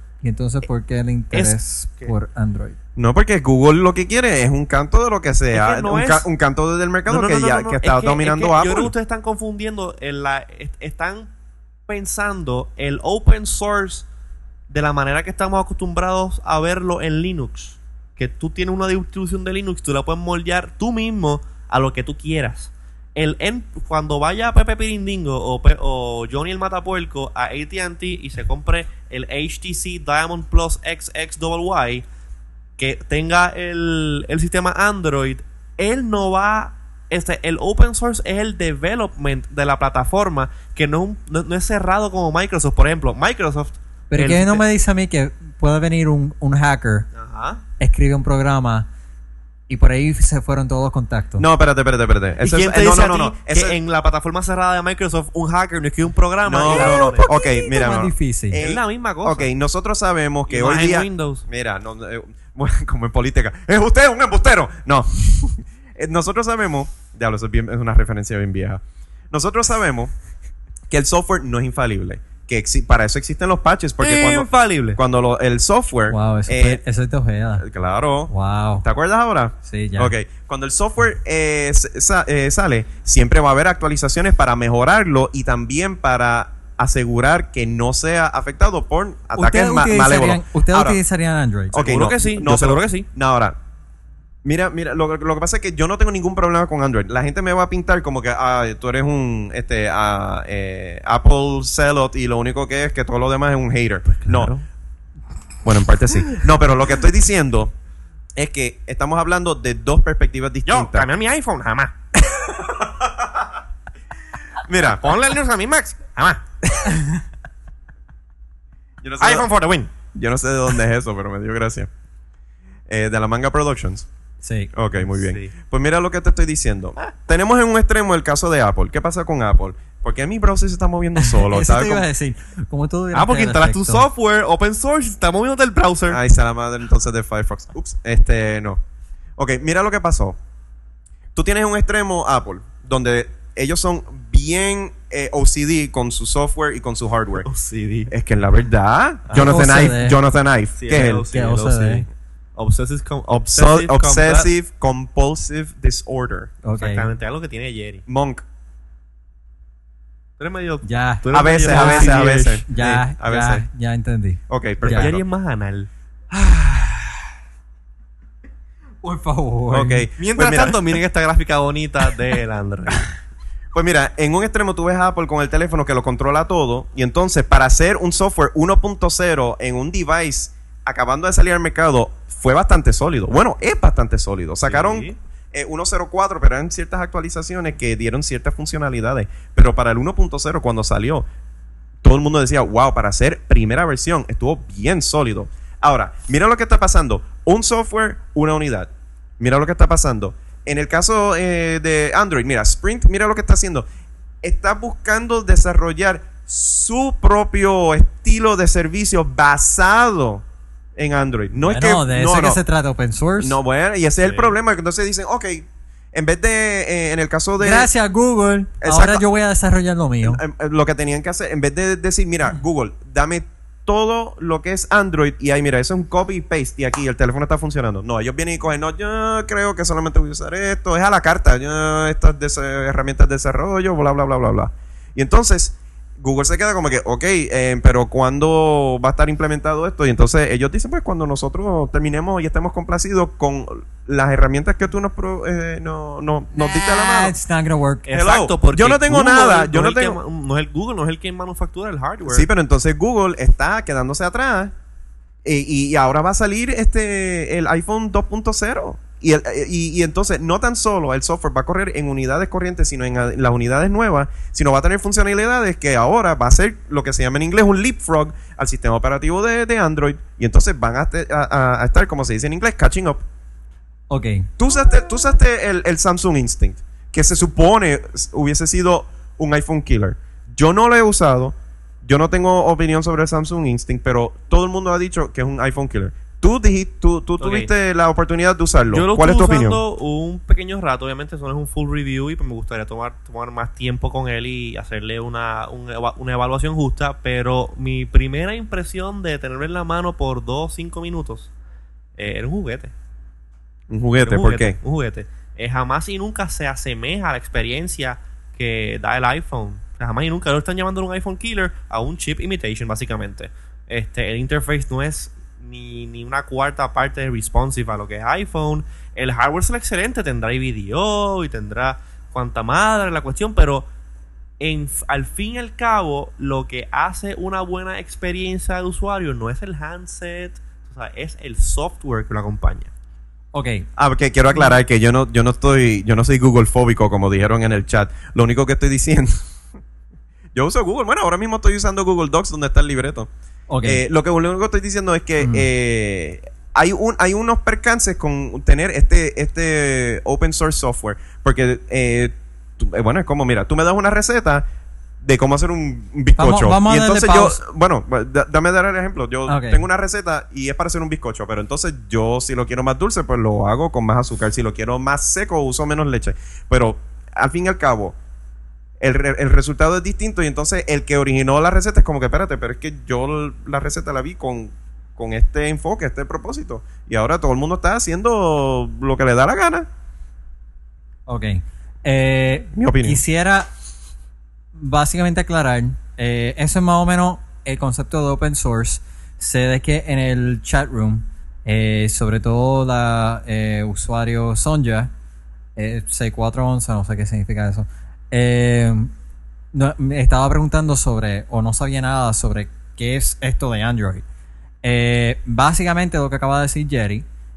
Y entonces, ¿por qué el interés que- por Android? No, porque Google lo que quiere es un canto de lo que sea, Es que no un, ca- es- un canto del mercado No, no, que no, no, ya no, que no. está Es que- dominando es que Yo creo que Apple. ustedes están confundiendo, en la, est- están pensando el open source de la manera que estamos acostumbrados a verlo en Linux. Que tú tienes una distribución de Linux, tú la puedes moldear tú mismo a lo que tú quieras. El en- cuando vaya Pepe Pirindingo o, Pe- o Johnny el Matapuerco a ATT y se compre el HTC Diamond Plus XXY, que tenga el, el sistema Android, él no va. Este, el open source es el development de la plataforma que no, es un- no, no es cerrado como Microsoft. Por ejemplo, Microsoft. Pero el ¿qué no siste- me dice a mí que puede venir un, un hacker, Ajá. escribe un programa y por ahí se fueron todos los contactos? No, espérate, espérate, espérate. ¿Y Eso quién es- te no, dice no, a no, ti no. que Eso es- en la plataforma cerrada de Microsoft un hacker no escribe un programa? No, y no, la- no. Ok, mira, más no, no. difícil. Eh, Es la misma cosa. Ok, nosotros sabemos que Y hoy más en día. Windows. Mira, no, no, eh, bueno, como en política. ¡Es usted un embustero! No. Eh, nosotros sabemos. Diablo, eso es, bien- es una referencia bien vieja. Nosotros sabemos que el software no es infalible. Que exi- para eso existen los patches. Porque cuando, infalible. cuando lo- el software. wow, eso, eh, fue- eso es de ojeda. Claro. Wow. ¿Te acuerdas ahora? Sí, ya. Ok. Cuando el software eh, s- sa- eh, sale, siempre va a haber actualizaciones para mejorarlo y también para asegurar que no sea afectado por ataques ¿Ustedes ma- malévolos. utilizarían, ¿ustedes Ahora, utilizarían Android? ok, Seguro que sí. Yo seguro pero- que sí. No, ahora. Mira, mira, lo, lo que pasa es que yo no tengo ningún problema con Android. La gente me va a pintar como que ah, tú eres un este ah, eh, Apple Celot y lo único que es que todo lo demás es un hater. No, Pues bueno, en parte sí. No, pero lo que estoy diciendo es que estamos hablando de dos perspectivas Yo distintas. cambié mi iPhone, jamás. Mira, ponle el news a mi Max. Jamás. Yo no sé iPhone for the win. Yo no sé de dónde es eso, pero me dio gracia. Eh, de la manga Productions. Sí. Ok, muy bien. Sí. Pues mira lo que te estoy diciendo. Tenemos en un extremo el caso de Apple. ¿Qué pasa con Apple? Porque mi browser se está moviendo solo. Eso ¿sabes? te iba a Como- decir. Como tú Ah, porque instalas tu tu software open source, está moviendo el browser. Ahí está la madre entonces de Firefox. Ups, este no. Ok, mira lo que pasó. Tú tienes un extremo Apple, donde ellos son bien eh, OCD con su software y con su hardware. Oh, CD. Es que en la verdad, Ah, Jonathan OCD. Ive, Jonathan Ive, Sí, ¿qué es él? OCD, ¿Qué es OCD? Obsessive, com- So- obsessive, compa- obsessive Compulsive Disorder. Ok. Exactamente, algo que tiene Jerry. Monk. Tú eres medio. Ya, tú eres A veces, medio a veces, a OCD-ish. veces. ya, Sí, a veces. ya, ya entendí. Ok, Ya. perfecto. Jerry es más anal. Por favor. Ok. Mientras Pues mira- tanto, miren esta gráfica bonita del Android. Pues mira, en un extremo tú ves a Apple con el teléfono que lo controla todo y entonces para hacer un software 1.0 en un device acabando de salir al mercado fue bastante sólido. Bueno, es bastante sólido. Sacaron Sí. eh, 1.04, pero eran ciertas actualizaciones que dieron ciertas funcionalidades. Pero para el 1.0 cuando salió, todo el mundo decía, wow, para hacer primera versión estuvo bien sólido. Ahora, mira lo que está pasando. Un software, una unidad. Mira lo que está pasando. En el caso eh, de Android, mira, Sprint, mira lo que está haciendo. Está buscando desarrollar su propio estilo de servicio basado en Android. No es Bueno, que... de no, eso que no. se trata open source. No, bueno, y ese es Sí. el problema. que Entonces dicen, ok, en vez de, eh, en el caso de... Gracias, Google. Exacto. Ahora yo voy a desarrollar lo mío. Eh, eh, Lo que tenían que hacer, en vez de decir, mira, Google, dame todo lo que es Android y ahí, mira, eso es un copy y paste y aquí el teléfono está funcionando. No, ellos vienen y cogen, no, yo creo que solamente voy a usar esto, es a la carta, yo, estas des- herramientas de desarrollo, bla, bla, bla, bla, bla. Y entonces Google se queda como que, ok, eh, pero ¿cuándo va a estar implementado esto? Y entonces ellos dicen, pues cuando nosotros terminemos y estemos complacidos con las herramientas que tú nos, pro- eh, no, no- nos diste a la Ah, mano. It's not gonna work. Hello. Yo no tengo nada, yo no es el que tengo- ma- no es el Google, no es el que manufactura el hardware. Sí, pero entonces Google está quedándose atrás eh, y, y ahora va a salir este el iPhone 2.0. Y, el- eh, y, y entonces no tan solo el software va a correr en unidades corrientes, sino en, a- en las unidades nuevas, sino va a tener funcionalidades que ahora va a ser lo que se llama en inglés un leapfrog al sistema operativo de, de Android. Y entonces van a, te- a- a- a estar, como se dice en inglés, catching up. Ok. Tú usaste, tú usaste el, el Samsung Instinct, que se supone hubiese sido un iPhone killer. Yo no lo he usado. Yo no tengo opinión sobre el Samsung Instinct, pero todo el mundo ha dicho que es un iPhone killer. Tú, dijiste, tú, tú Ok. tuviste la oportunidad de usarlo. Yo lo ¿Cuál es tu estuve opinión? usando un pequeño rato, obviamente eso no es un full review y pues me gustaría tomar, tomar más tiempo con él y hacerle una, un eva- una evaluación justa, pero mi primera impresión de tenerlo en la mano por 2 5 minutos eh, era un juguete. Un juguete, un ¿por juguete, qué? un juguete. Eh, jamás y nunca se asemeja a la experiencia que da el iPhone. O sea, jamás y nunca lo están llamando un iPhone killer a un chip imitation, básicamente. Este, el interface no es ni, ni una cuarta parte de responsive a lo que es iPhone. El hardware será excelente, tendrá IVDO y tendrá cuanta madre la cuestión, pero en, al fin y al cabo, lo que hace una buena experiencia de usuario no es el handset, o sea, es el software que lo acompaña. Ok. Ah, porque quiero aclarar que yo no, yo no estoy, yo no soy Google fóbico, como dijeron en el chat. Lo único que estoy diciendo. yo uso Google. Bueno, ahora mismo estoy usando Google Docs donde está el libreto. Ok. Eh, lo que lo único que estoy diciendo es que Ujú. eh, hay, un, hay unos percances con tener este, este open source software. Porque, eh, tú- eh, bueno, es como, mira, tú me das una receta de cómo hacer un bizcocho. Vamos- vamos y a darle entonces yo, pausa. bueno, da- dame dar el ejemplo. Yo Ok. tengo una receta y es para hacer un bizcocho, pero entonces yo si lo quiero más dulce, pues lo hago con más azúcar. Si lo quiero más seco, uso menos leche. Pero al fin y al cabo, el, re- el resultado es distinto y entonces el que originó la receta es como que espérate, pero es que yo l- la receta la vi con, con este enfoque, este propósito y ahora todo el mundo está haciendo lo que le da la gana. Ok. Eh, Mi opinión. Quisiera básicamente aclarar, eh, eso es más o menos el concepto de open source. Sé de que en el chat room, eh, sobre todo la eh, usuario Sonja, eh, 6411, no sé qué significa eso, eh, no- me estaba preguntando sobre, o no sabía nada sobre qué es esto de Android. Eh, básicamente lo que acaba de decir Jerry,